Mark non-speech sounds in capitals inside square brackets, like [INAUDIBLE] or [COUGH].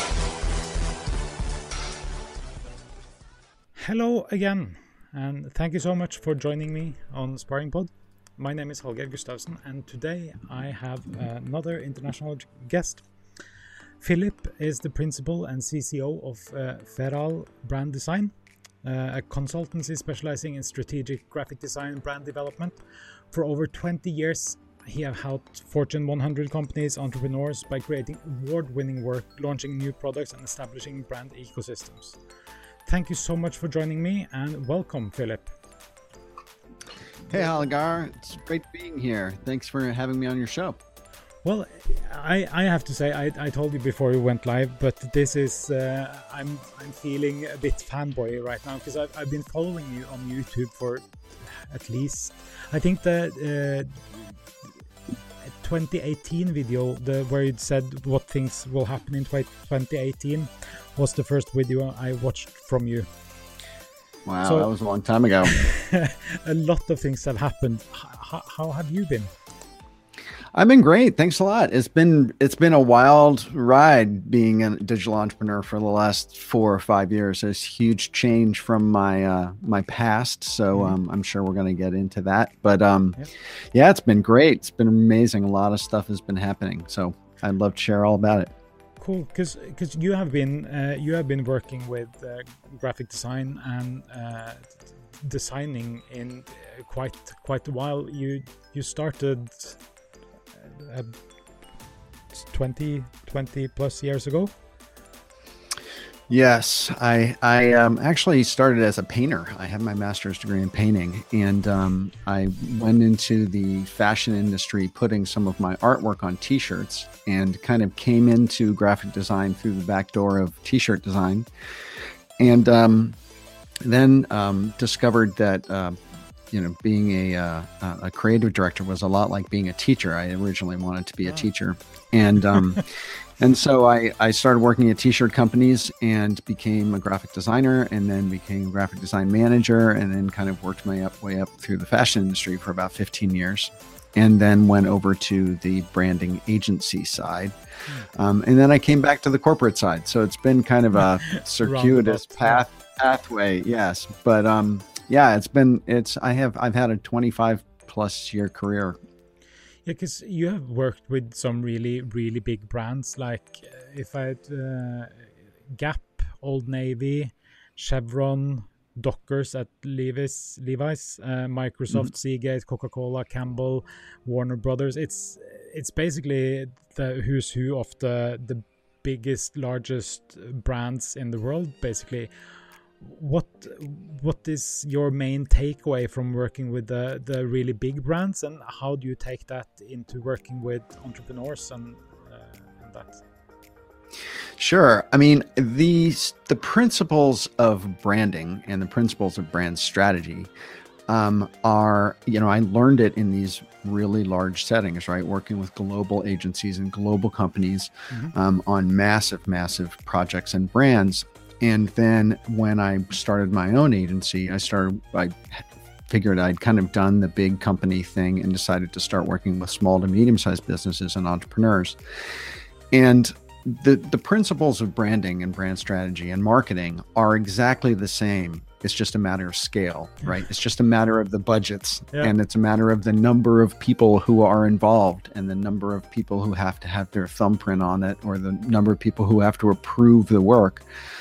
Hello again, and thank you so much for joining me on Sparring Pod. My name is Hallgeir Gustavsen, and today I have another international guest. Philip is the principal and CCO of uh, Verhaal Brand Design, uh, a consultancy specializing in strategic graphic design and brand development. For over 20 years, he has helped Fortune 100 companies, entrepreneurs by creating award winning work, launching new products, and establishing brand ecosystems. Thank you so much for joining me and welcome, Philip. Hey, Hallgeir. It's great being here. Thanks for having me on your show. Well, I, I have to say, I, I told you before we went live, but this is, uh, I'm, I'm feeling a bit fanboy right now because I've, I've been following you on YouTube for at least, I think the uh, 2018 video the, where you said what things will happen in 2018 was the first video I watched from you. Wow, so, that was a long time ago. [LAUGHS] a lot of things have happened. How, how have you been? I've been great. Thanks a lot. It's been it's been a wild ride being a digital entrepreneur for the last four or five years. It's huge change from my uh, my past. So mm-hmm. um, I'm sure we're going to get into that. But um, yep. yeah, it's been great. It's been amazing. A lot of stuff has been happening. So I'd love to share all about it. Cool, because because you have been uh, you have been working with uh, graphic design and uh, designing in quite quite a while. You you started uh, 20, 20 plus years ago? Yes, I I um, actually started as a painter. I have my master's degree in painting, and um, I went into the fashion industry, putting some of my artwork on T-shirts, and kind of came into graphic design through the back door of T-shirt design, and um, then um, discovered that uh, you know, being a uh, a creative director was a lot like being a teacher. I originally wanted to be a teacher, and um, [LAUGHS] and so I I started working at t-shirt companies and became a graphic designer, and then became a graphic design manager, and then kind of worked my up way up through the fashion industry for about 15 years, and then went over to the branding agency side. Um, and then I came back to the corporate side. So it's been kind of a [LAUGHS] circuitous path pathway, yes. But um, yeah, it's been it's I have I've had a 25 plus year career. Because you have worked with some really really big brands like uh, if I had uh, Gap, Old Navy, Chevron, Dockers at Levi's, Levi's, uh, Microsoft, mm-hmm. Seagate, Coca-Cola, Campbell, Warner Brothers. It's it's basically the who's who of the the biggest, largest brands in the world, basically what what is your main takeaway from working with the the really big brands and how do you take that into working with entrepreneurs and, uh, and that Sure. I mean, these the principles of branding and the principles of brand strategy um, are, you know, I learned it in these really large settings, right? Working with global agencies and global companies mm-hmm. um, on massive, massive projects and brands. And then when I started my own agency, I started, I figured I'd kind of done the big company thing and decided to start working with small to medium sized businesses and entrepreneurs. And the, the principles of branding and brand strategy and marketing are exactly the same. It's just a matter of scale, right? It's just a matter of the budgets yeah. and it's a matter of the number of people who are involved and the number of people who have to have their thumbprint on it or the number of people who have to approve the work.